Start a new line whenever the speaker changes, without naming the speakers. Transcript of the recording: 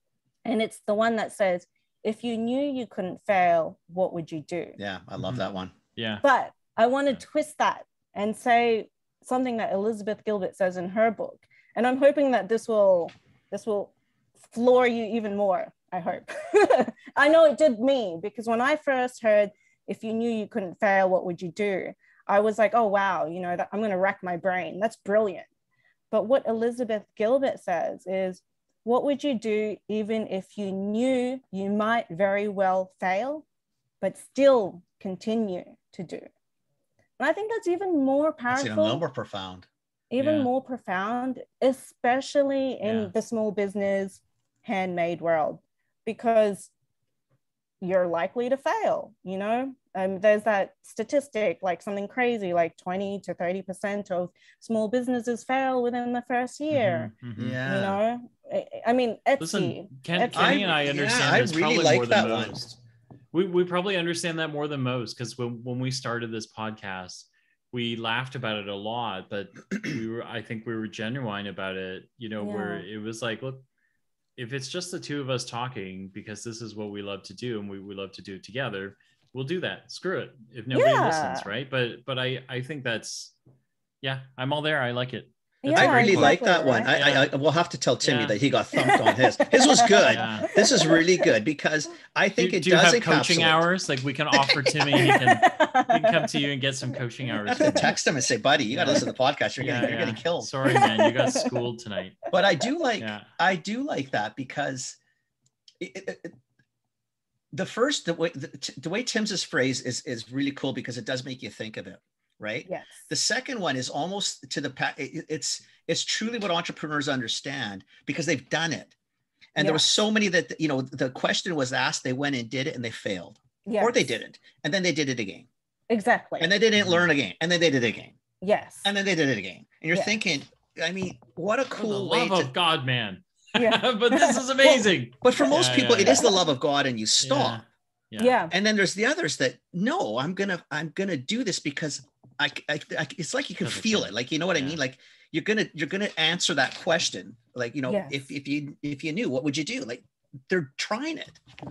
And it's the one that says, if you knew you couldn't fail, what would you do?
Yeah, I love
Mhm.
that one.
Yeah,
But I want to
Yeah.
twist that and say something that Elizabeth Gilbert says in her book. And I'm hoping that this will this will floor you even more. I hope. I know it did me because when I first heard if you knew you couldn't fail, what would you do? I was like, oh wow, you know, that, I'm going to rack my brain. That's brilliant. But what Elizabeth Gilbert says is, what would you do even if you knew you might very well fail, but still continue to do? And I think that's even more
That's even
powerful
little more profound.
Even
Yeah.
more profound, especially in
Yeah.
the small business handmade world, because you're likely to fail. You know, um, there's that statistic, like something crazy, like 20 to 30% of small businesses fail within the first year.
Mhm, mhm.
Yeah.
You know, I, I mean, Etsy.
Listen, Ken,
Etsy-
Kenny and
I-
I
yeah,
understand
I
this
really
probably
like
more than
that one.
most. We, we probably understand that more than most because when, when we started this podcast, we laughed about it a lot, but we were I think we were genuine about it, you know, where it was like, look, if it's just the two of us talking, because this is what we love to do and we, we love to do it together, we'll do that. Screw it. If nobody
Yeah.
listens, right? But but I I think that's yeah, I'm all there. I like it.
Yeah,
I really like that one.
right?
I, I, I will have to tell Timmy
Yeah.
that he got thumped on his. His was good.
Yeah.
This is really good because I think
do,
it
do you
does
have coaching hours? Like we can offer Timmy, he can, he can come to you and get some coaching
I
hours.
have to text him and say, buddy, you got to listen to the podcast. You're getting, you're getting killed.
Sorry, man, you got schooled tonight.
But I do like. I do like that because it, it- it- the first, the way, the, the way Tim's is phrased is, is really cool because it does make you think of it. Right.
yes.
The second one is almost to the pa- it's it's truly what entrepreneurs understand because they've done it. And there was so many that you know the question was asked, they went and did it and they failed, or they didn't, and then they did it again,
Exactly.
and they didn't learn again, and then they did it again,
yes.
and then they did it again, and you're
Yeah.
thinking, I mean, what a
For the
cool way
love
to.
of God, man.
yeah.
but this is amazing.
But for most
Yeah,
people,
yeah,
it is
yeah.
the love of God, and you stop.
Yeah.
Yeah.
And then there's the others that no, I'm gonna I'm gonna do this because I, I, I it's like you can
it's
feel it, like you know what I mean, like you're gonna you're gonna answer that question, like you know
Yes.
if if you if you knew what would you do, like they're trying it.